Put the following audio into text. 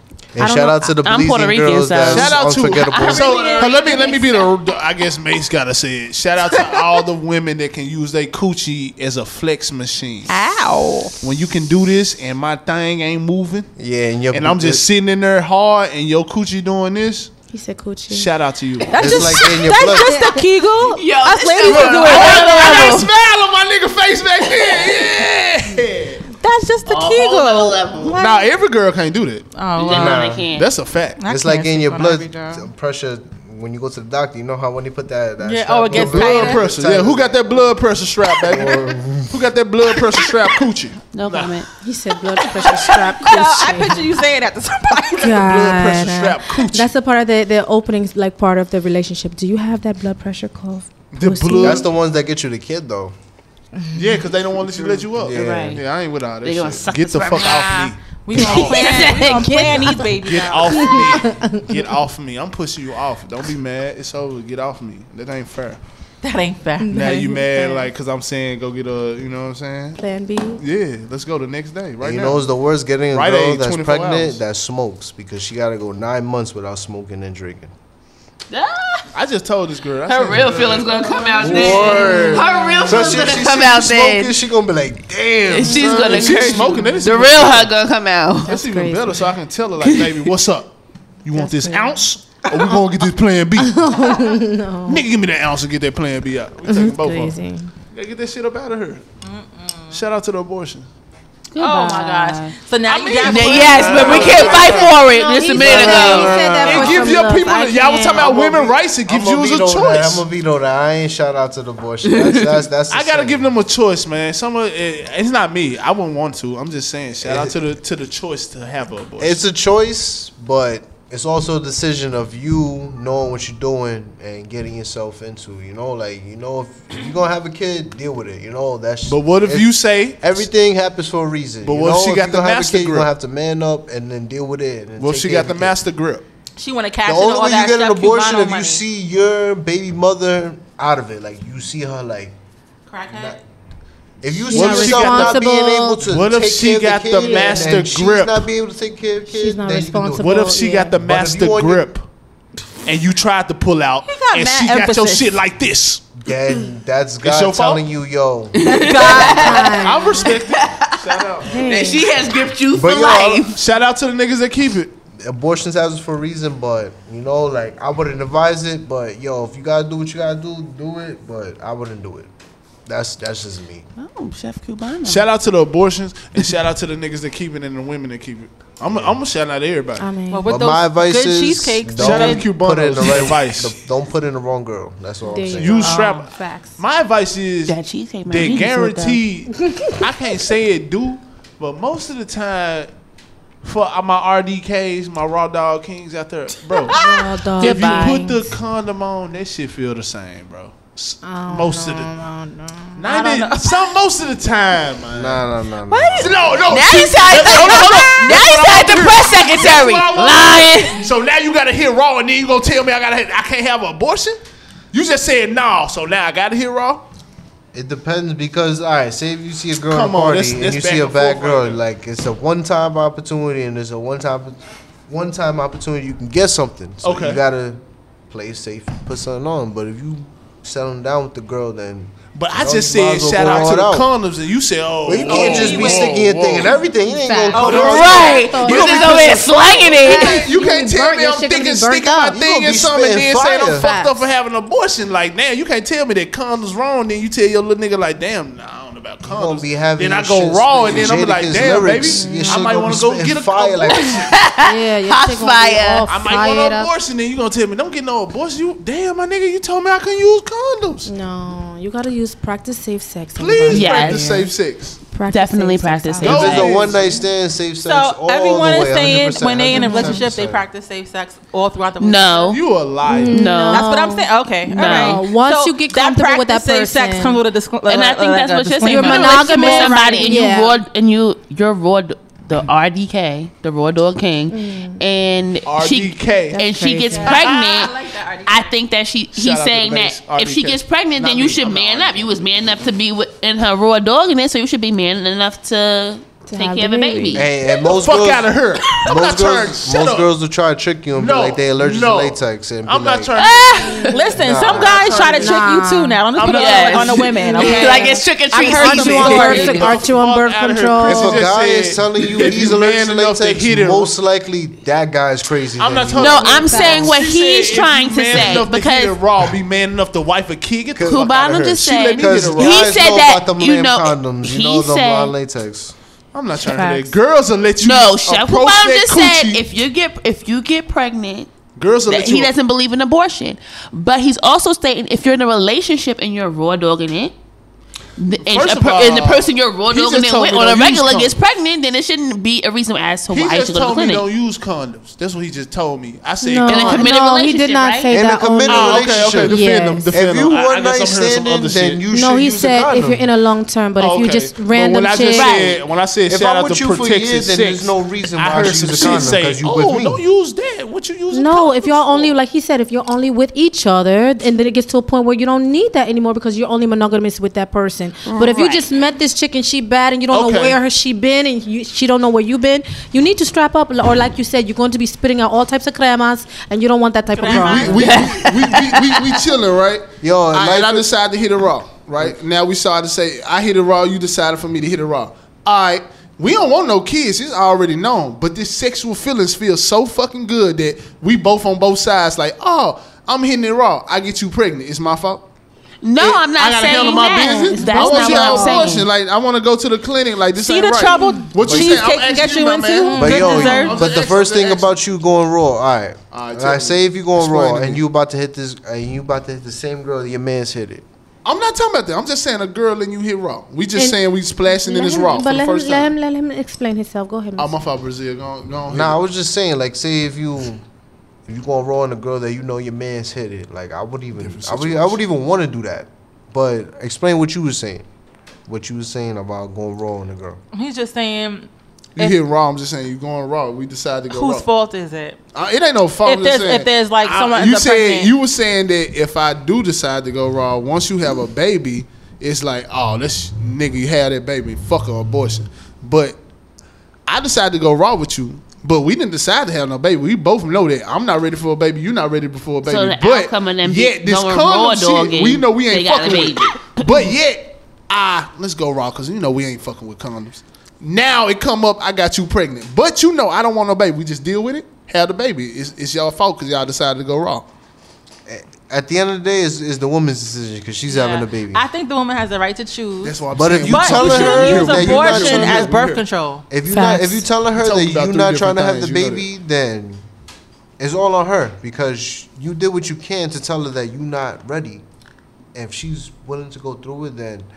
And shout know. out to the I'm Puerto Rican, girls. Shout out to so uh, let me let me be the I guess Mace gotta say it. Shout out to all the women that can use their coochie as a flex machine. Ow! When you can do this and my thing ain't moving. Yeah, and, your and I'm just sitting in there hard and your coochie doing this. He said coochie. Shout out to you. That's it's just, like in your that's just a Kegel. Yo, Us ladies can do it. I, got a smile on my nigga face back then. Yeah. That's just the Kegel. Like, now every girl can't do that. Oh, wow. nah, that's a fact. I it's like in your blood pressure when you go to the doctor, you know how when they put that, that yeah, oh, it gets blood pressure. Yeah, who got that blood pressure strap, baby? who got that blood pressure strap, coochie? No nah. He said blood pressure strap. Coochie. No, I picture you saying that to somebody. God, blood pressure strap, coochie. That's a part of the the opening, like part of the relationship. Do you have that blood pressure cuff? The blue. That's the ones that get you the kid, though. Yeah, because they don't want to let you up. Yeah. Right. yeah, I ain't with all that. They shit. Get the fuck off me. We gonna plan, we gonna plan these babies. Get out. off me. Get off me. I'm pushing you off. Don't be mad. It's over. Get off me. That ain't fair. That ain't fair. Now you mad like because I'm saying go get a you know what I'm saying? Plan B. Yeah, let's go the next day. Right. And you now. know it's the worst getting a right girl that's pregnant hours. that smokes because she got to go nine months without smoking and drinking. Ah! I just told this girl. I her real feelings gonna come out then. Her real so feelings she, gonna she, come she, out smoking, then. She gonna be like, damn. And she's son, gonna she smoking. That is the real better. her gonna come out. That's, That's even crazy. better. So I can tell her like, baby, what's up? You want That's this crazy. ounce? Or we gonna get this Plan B? oh, no. Nigga, give me that ounce and get that Plan B out. We taking both crazy. of them. Gotta get that shit up out of her. Mm-mm. Shout out to the abortion. Goodbye. Oh my gosh! So now I you got yes, but we can't fight for it. Just a minute ago. It gives your people. Y'all was talking about women rights. It gives you a choice. I'm gonna veto that. I ain't shout out to the bush. That's, that's, that's I gotta give them a choice, man. Some of it, it's not me. I wouldn't want to. I'm just saying. Shout out to the to the choice to have a abortion. It's a choice, but it's also a decision of you knowing what you're doing and getting yourself into. You know, like you know, if you're gonna have a kid, deal with it. You know, that's. But what if you say everything happens for a reason? But what you know? if she if got the master kid, grip? You're gonna have to man up and then deal with it. What she got the master grip? She want to catch the only way you get an abortion if you see your baby mother out of it. Like you see her like crackhead. If you see yourself not being able to what if she got the, the master and, grip? She's not being able to take care of kids. She's not responsible. What if she yeah. got the master grip? and you tried to pull out, and she emphasis. got your shit like this. Then that's God your telling fault? you, yo. God, I respect it. Shout out. Hey. she has gripped you but for yo, life. Shout out to the niggas that keep it. Abortions happens for a reason, but you know, like I wouldn't advise it. But yo, if you gotta do what you gotta do, do it. But I wouldn't do it. That's that's just me. Oh, Chef Cubano. Shout out to the abortions and shout out to the niggas that keep it and the women that keep it. I'm yeah. I'm gonna shout out to everybody. I mean, well, with those my advice good is cheesecakes, don't shout out to Put in the right advice. don't put in the wrong girl. That's all there I'm saying. Use strap. Um, facts. My advice is that cheesecake. They guaranteed. I can't say it do, but most of the time for uh, my RDKs, my Raw Dog Kings out there, bro. if you put the condom on, that shit feel the same, bro. Oh, most no, of the no, no. not in, some most of the time. Man. No, no, no, no. What? No, no. Now you said hold on, hold on. Now you sound the press secretary lying. So now you gotta hear raw, and then you gonna tell me I gotta I can't have an abortion? You just said no, so now I gotta hear raw. It depends because all right, say if you see a girl Come at a party on, this, this and you see a bad girl, right like it's a one time opportunity and it's a one time one time opportunity you can get something. So okay. you gotta play safe and put something on. But if you settling down with the girl then. But I just said shout out to the out. condoms, and you said, "Oh, well, you can't oh, just be sticking your thing and everything. You ain't gonna come oh, right. So you just over there slanging it. You, can't tell me I'm thinking sticking my thing in something and then saying I'm fucked up for having an abortion. Like, damn, you can't tell me that condoms wrong. Then you tell your little nigga like, damn, nah about condoms. Be having then I go raw, and then I'm like, damn, lyrics, baby, I might want to go get a fire. Like yeah, your chick fire. I might want an abortion, then you gonna tell me don't get no abortion. You damn, my nigga, you told me I couldn't use condoms. No. You gotta use practice safe sex. Please yes. practice safe sex. Practice Definitely safe practice safe sex. That was a one night stand, safe sex. So everyone is saying when they in a relationship, they practice safe sex all throughout the relationship. No, you a liar. No, that's what I'm saying. Okay, no. all right. Once so you get comfortable that with that person, safe sex comes with a disclaimer. And I think uh, that's uh, what you're saying. You're monogamous with somebody, and you raw, and you you're raw the RDK, the Raw Dog King, mm. and RDK. she That's and she gets pregnant. I, like I, think that she Shout he's saying that RDK. if she gets pregnant, Not then you should I'm man up. You was man enough to be with, in her Raw Dog, and then so you should be man enough to Take care of a baby. And, and most fuck girls, out of her. I'm most not girls, trying. Most up. girls will try to trick you and no, be like they allergic no. to latex. And I'm like, not trying. Uh, ah! listen, nah, some guys try to, nah. trick you too. Now I'm just putting it on the women. Okay? like it's trick or treat. Aren't you on birth? Aren't you on birth control? If a guy is telling you he's allergic to latex, most likely that guy is crazy. I'm not No, I'm saying what he's trying to say because raw be man enough to wife a kid. Get the just said he said that you know condoms. You he know said latex. I'm not trying Facts. to let girls will let you. No, chef. Wu just if you get if you get pregnant, girls will that, let you. He doesn't believe in abortion, but he's also stating if you're in a relationship and you're raw dogging it, and, First a, all, and the person you're rolling with on a regular gets pregnant, then it shouldn't be a reason as to why I should go to the clinic. He just told me don't use condoms. That's what he just told me. I said no, in a committed no, relationship, he did not right? say in that. In a committed relationship, okay, okay. Yes. Defend defend if you one night standing, then you no, should No, he said if you're in a long term, but oh, okay. if you just random shit. Right. When I said if shout I'm out to protect six, there's no reason why I heard some shit say, oh, don't use that. What you using? No, if y'all only like he said, if you're only with each other, and then it gets to a point where you don't need that anymore because you're only monogamous with that person person. But if right. you just met this chick and she bad and you don't okay. know where her she been and you, she don't know where you been, you need to strap up. Or like you said, you're going to be spitting out all types of cremas and you don't want that type of girl. We, we, we, we, we, chilling, right? Yo, I, and I decided to hit it raw, right? Now we started to say, I hit it raw, you decided for me to hit it raw. All right. We don't want no kids. It's already known. But this sexual feelings feel so fucking good that we both on both sides. Like, oh, I'm hitting it raw. I get you pregnant. It's my fault. No, it, I'm not I saying handle my that. business. That's I want not what I'm abortion. saying. Like I want to go to the clinic. Like this See ain't the right. trouble what you saying? cheesecake I'm can get you you, into? But yo, but the first thing about you going raw, all right. All right, I say if you going raw and you about to hit this, and you about to hit the same girl that your man's hit it. I'm not talking about that. I'm just saying a girl and you hit raw. We just And- saying we splashing in this raw for the first him, first let time. him let him explain himself. Go ahead. Oh, I'm my fault, Brazil. Go on, go on. Nah, I was just saying, like, say if you if you going raw on a girl that you know your man's hit it, like I would even, I would, I would even want to do that. But explain what you was saying, what you was saying about going raw on a girl. He's just saying. You hit raw. I'm just saying you going raw. We decided to go. Whose raw. fault is it? Uh, it ain't no fault. If there's, if there's like someone, I, you said you were saying that if I do decide to go raw, once you have a baby, it's like oh this nigga you had that baby, fuck an abortion. But I decided to go raw with you. But we didn't decide to have no baby. We both know that I'm not ready for a baby. You're not ready for a baby. So the but outcome of yet, this condom shit, we know we ain't fucking with. but yet, ah, let's go raw because you know we ain't fucking with condoms. Now it come up, I got you pregnant, but you know I don't want no baby. We just deal with it, have the baby. It's, it's y'all fault because y'all decided to go raw at the end of the day, it's, is the woman's decision because she's yeah. having a baby. I think the woman has the right to choose. That's what I'm but saying. if you but telling her use that abortion not, as birth control, if you not, if you telling her that you're not trying to have the baby, then it's all on her because you did what you can to tell her that you're not ready. If she's willing to go through it, then